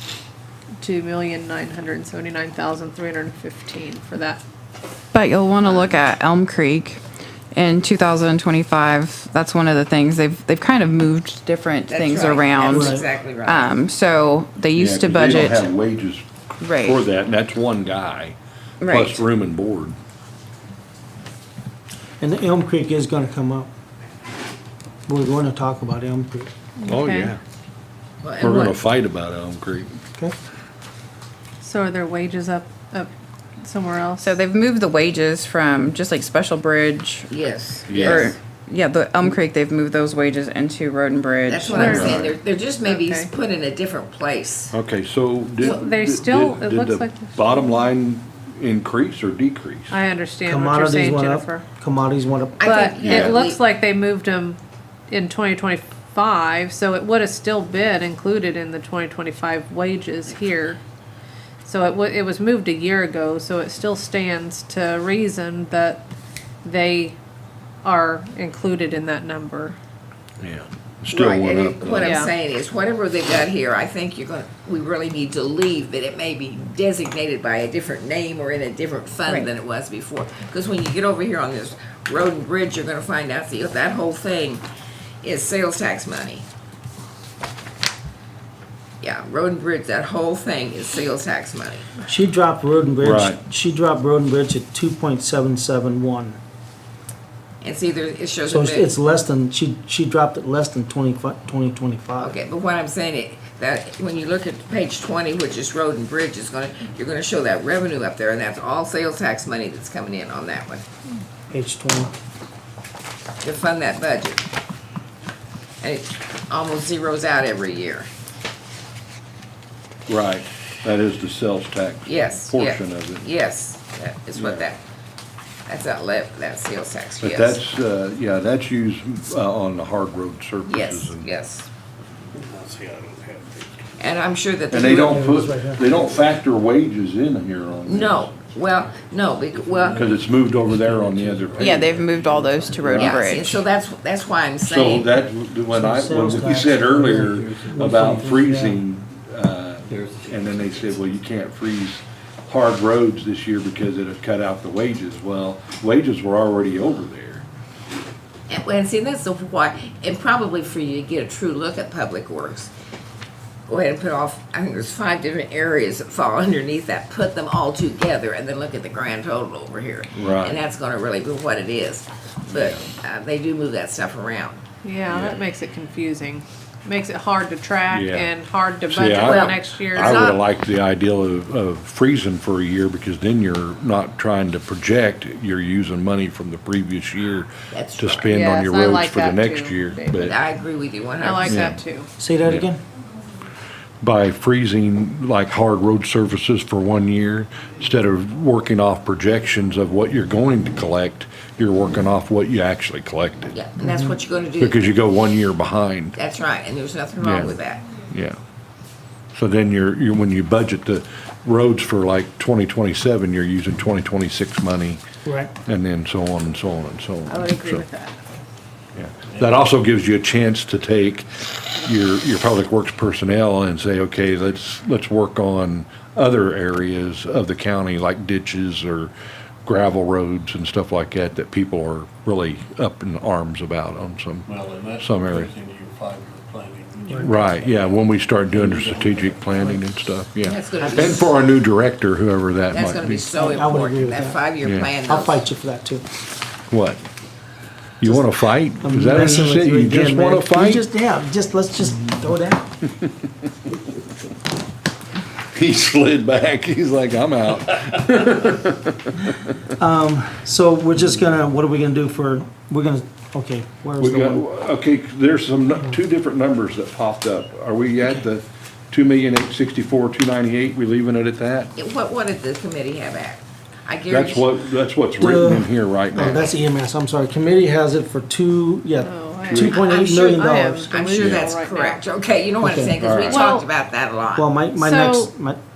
two million nine hundred and seventy-nine thousand three hundred and fifteen for that. But you'll want to look at Elm Creek in 2025. That's one of the things they've they've kind of moved different That's things right. around. That's exactly right. Um, so they used to Yeah, 'cause They budget don't have wages Right. for that, and that's one guy. Right. Plus room and board. And Elm Creek is gonna come up. We're going to talk about Elm Creek, Oh, Okay. yeah. Well, and We're gonna what- fight about Elm Creek. okay? So are their wages up, up somewhere else? so they've moved the wages from just like Special Bridge Yes. Yes. or yeah, the Elm Creek they've moved those wages into Road and Bridge. That's what I'm Right. saying. They're, they're just maybe Okay. put in a different place. Okay, so Well, did. they did- still- did- it did looks the like- Bottom line increase or decrease? I understand what you're Commodities saying, went Jennifer. up, commodities went up. I But think, yeah, it looks we- like they moved them in twenty twenty-five, so it would have still been included in the twenty twenty-five wages here. So it wa- it was moved a year ago, so it still stands to reason that they are included in that number. Yeah. Still Right, went and up. it- What though. Yeah. I'm saying is, whatever they got here, I think you're gonna, we really need to leave, that it may be designated by a different name or in a different fund Right. than it was before. Because when you get over here on this road and bridge, you're gonna find out that, that whole thing is sales tax money. Yeah, road and bridge, that whole thing is sales tax money. She dropped Road and Bridge, Right. she dropped Road and Bridge at two point seven seven one. It's either, it shows. So a it's- bit- it's less than, she, she dropped it less than twenty-five, twenty twenty-five. Okay, but what I'm saying is, that when you look at page twenty, which is road and bridge, is gonna, you're gonna show that revenue up there, and that's all sales tax money that's coming in on that one, Page twenty. to fund that budget. And it almost zeroes out every year. Right, that is the sales tax. Yes, yeah. Portion of it. Yes, that is what Yeah. that, that's that left, that sales tax, But yes. that's, uh, yeah, that's used, uh, on the hard road surfaces Yes, and. yes. And I'm sure that. And the they road- don't put, they don't factor wages in here on this. No, well, no, bec- well, Cause it's moved over there on the other page. yeah, they've moved all those to Road yeah, and see, Bridge. so that's, that's why I'm So saying. that, when I, when we said earlier about freezing, uh, and then they said, well, you can't freeze hard roads this year because it had cut out the wages. Well, wages were already over there. And, well, and see, that's the why, and probably for you to get a true look at public works. Go ahead and put off, I think there's five different areas that fall underneath that, put them all together and then look at the grand total over here. Right. And that's gonna really be what it is, but, uh, they do move that stuff around. Yeah, that makes it confusing. Makes it hard to track Yeah. and hard to See, budget I- for Well, next year. I not- would've liked the ideal of, of freezing for a year because then you're not trying to project, you're using money from the previous year That's to right. spend on Yes, your I roads like for the that next too, year. David. But I agree with you one I like hundred that too. Say that Yeah. again? by freezing like hard road surfaces for one year, instead of working off projections of what you're going to collect, you're working off what you actually collected. Yeah, and that's what you're gonna do, Because you go one year behind, that's right, and there's nothing Yeah. wrong with that. yeah. So then you're, you, when you budget the roads for like twenty twenty-seven, you're using twenty twenty-six money, Right. and then so on and so on and so on. I would agree So- with that. Yeah. That also gives you a chance to take your, your public works personnel and say, okay, let's, let's work on other areas of the county, like ditches or gravel roads and stuff like that, that people are really up in arms about on some. Well, and that's Some goes area. into your five-year planning. Right, yeah, when we start doing the strategic planning and stuff, yeah. That's gonna be- And for our new director, whoever that That's might gonna be be. so I would agree important, with that. that five-year Yeah. plan. I'll those- fight you for that too. What? You wanna fight? I'm Is that what messing you with said? You just again, man. wanna You fight? just- Yeah, just, let's just throw it out. He slid back. He's like, I'm out. So we're just gonna, what are we gonna do for, we're gonna, okay, where's We the got, one? okay, there's some, nu- two different numbers that popped up. Are we at the two million eight sixty-four, two ninety-eight? We leaving it at that? What, what did the committee have at? I guarantee. That's what, that's what's written in here right Oh, now. that's EMS, I'm sorry, committee has it for two, Oh, yeah, I- two point I'm eight sure- million I am. dollars. I'm sure Yeah. that's Right now. correct. Okay, you know what I'm Okay. saying, because we Alright. talked Well- about that a lot. Well, my, my So- next, my,